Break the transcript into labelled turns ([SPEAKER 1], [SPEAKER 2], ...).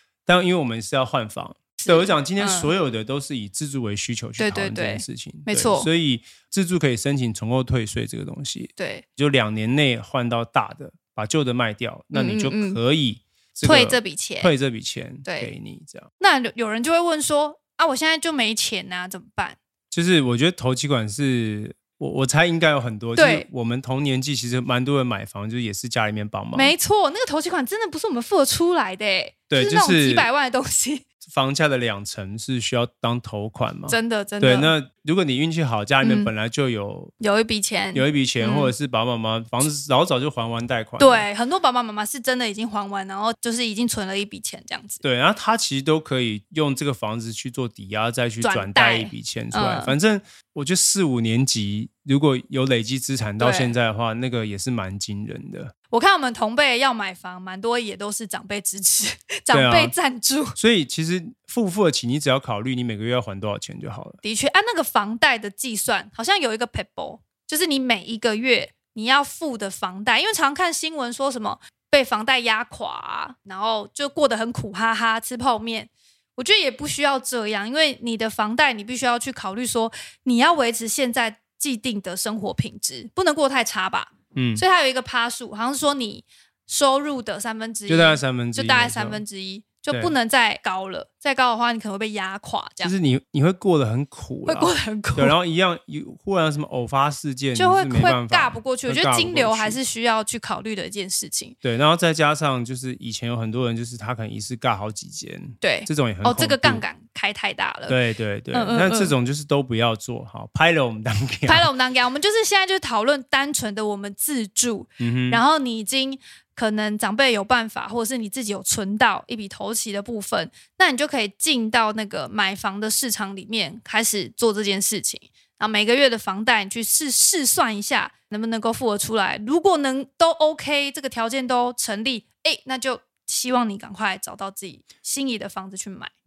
[SPEAKER 1] 但因为我们是要换房，对我讲，今天
[SPEAKER 2] 嗯
[SPEAKER 1] 所有的都是以自住为需求去
[SPEAKER 2] 对
[SPEAKER 1] 讨论这
[SPEAKER 2] 对对
[SPEAKER 1] 件事情，
[SPEAKER 2] 没
[SPEAKER 1] 对
[SPEAKER 2] 错
[SPEAKER 1] 所以自住可以申请重购退税这个东西，
[SPEAKER 2] 对
[SPEAKER 1] 就两年内换到大的，把旧的卖掉，那你就
[SPEAKER 2] 嗯嗯嗯
[SPEAKER 1] 可以、这个
[SPEAKER 2] 退这笔钱。
[SPEAKER 1] 退这笔钱
[SPEAKER 2] 对
[SPEAKER 1] 给你这样。
[SPEAKER 2] 那有有人就会问说啊，我现在就没钱呐、怎么办？
[SPEAKER 1] 就是我觉得投期款是我我猜应该有很多，就
[SPEAKER 2] 对
[SPEAKER 1] 是我们同年纪其实蛮多人买房，就是也是家里面帮忙，
[SPEAKER 2] 没错，那个头期款真的不是我们付得出来的欸，
[SPEAKER 1] 对
[SPEAKER 2] 是那种
[SPEAKER 1] 就是
[SPEAKER 2] 几百万的东 西，
[SPEAKER 1] 房价的两成是需要当头款嘛？
[SPEAKER 2] 真的真的。
[SPEAKER 1] 哦对，那如果你运气好，家
[SPEAKER 2] 嗯
[SPEAKER 1] 里面本来就有、
[SPEAKER 2] 有一笔钱，
[SPEAKER 1] 有一笔钱，
[SPEAKER 2] 嗯
[SPEAKER 1] 或者是爸爸妈妈房子老早就还完贷款，
[SPEAKER 2] 对很多爸爸妈妈是真的已经还完，然后就是已经存了一笔钱这样子。
[SPEAKER 1] 对，然后他其实都可以用这个房子去做抵押，再去
[SPEAKER 2] 转
[SPEAKER 1] 转
[SPEAKER 2] 贷
[SPEAKER 1] 贷一笔钱出来。
[SPEAKER 2] 嗯
[SPEAKER 1] 反正我觉得四五年级如果有累积资产到
[SPEAKER 2] 对
[SPEAKER 1] 现在的话，那个也是蛮惊人的。
[SPEAKER 2] 我看我们同辈要买房，蛮多也都是长辈支持、长
[SPEAKER 1] 对啊
[SPEAKER 2] 辈赞助。
[SPEAKER 1] 所以其实付不付得起，你只要考虑你每个月要还多少钱就好了。
[SPEAKER 2] 的确，按那个房贷的计算，好像有一个 payable，就是你每一个月你要付的房贷，因为常看新闻说什么被房贷压垮啊、然后就过得很苦哈哈，吃泡面。我觉得也不需要这样，因为你的房贷你必须要去考虑说，你要维持现在既定的生活品质，不能过太差吧。
[SPEAKER 1] 嗯，
[SPEAKER 2] 所以它有一个趴数，好像是说你收入的三分之一，
[SPEAKER 1] 就大概三分之
[SPEAKER 2] 就
[SPEAKER 1] 一，
[SPEAKER 2] 大概三分。之一，就
[SPEAKER 1] 对
[SPEAKER 2] 不能再高了，再高的话你可能会被压垮，这
[SPEAKER 1] 就
[SPEAKER 2] 样
[SPEAKER 1] 是你你会过得很苦啦，
[SPEAKER 2] 会过得很苦
[SPEAKER 1] 对，，然后一样有忽然什么偶发事件，
[SPEAKER 2] 就会
[SPEAKER 1] 你是没
[SPEAKER 2] 会
[SPEAKER 1] 办法
[SPEAKER 2] 尬不过去。我
[SPEAKER 1] 会
[SPEAKER 2] 觉得
[SPEAKER 1] 尬不
[SPEAKER 2] 金流
[SPEAKER 1] 过去
[SPEAKER 2] 还是需要去考虑的一件事情。
[SPEAKER 1] 对，然后再加上就是以前有很多人就是他可能一次尬好几间，
[SPEAKER 2] 对，
[SPEAKER 1] 这种也很
[SPEAKER 2] 哦，这个
[SPEAKER 1] 恐怖
[SPEAKER 2] 杠，杆开太大了。
[SPEAKER 1] 对对对，
[SPEAKER 2] 嗯嗯
[SPEAKER 1] 那
[SPEAKER 2] 嗯
[SPEAKER 1] 这种就是都不要做好，拍了我们当啊给
[SPEAKER 2] 拍了，我们当家，我们就是现在就是讨论单纯的我们自助，
[SPEAKER 1] 嗯哼，
[SPEAKER 2] 然
[SPEAKER 1] 后
[SPEAKER 2] 后你已经可能长辈有办法，或者是你自己有存到一笔头期的部分，那你就可以进到那个买房的市场里面开始做这件事情。然后每个月的房贷，你去试试算一下能不能够付得出来。如果能都 OK，这个条件都成立，哎，那就希望你赶快找到自己心仪的房子去买。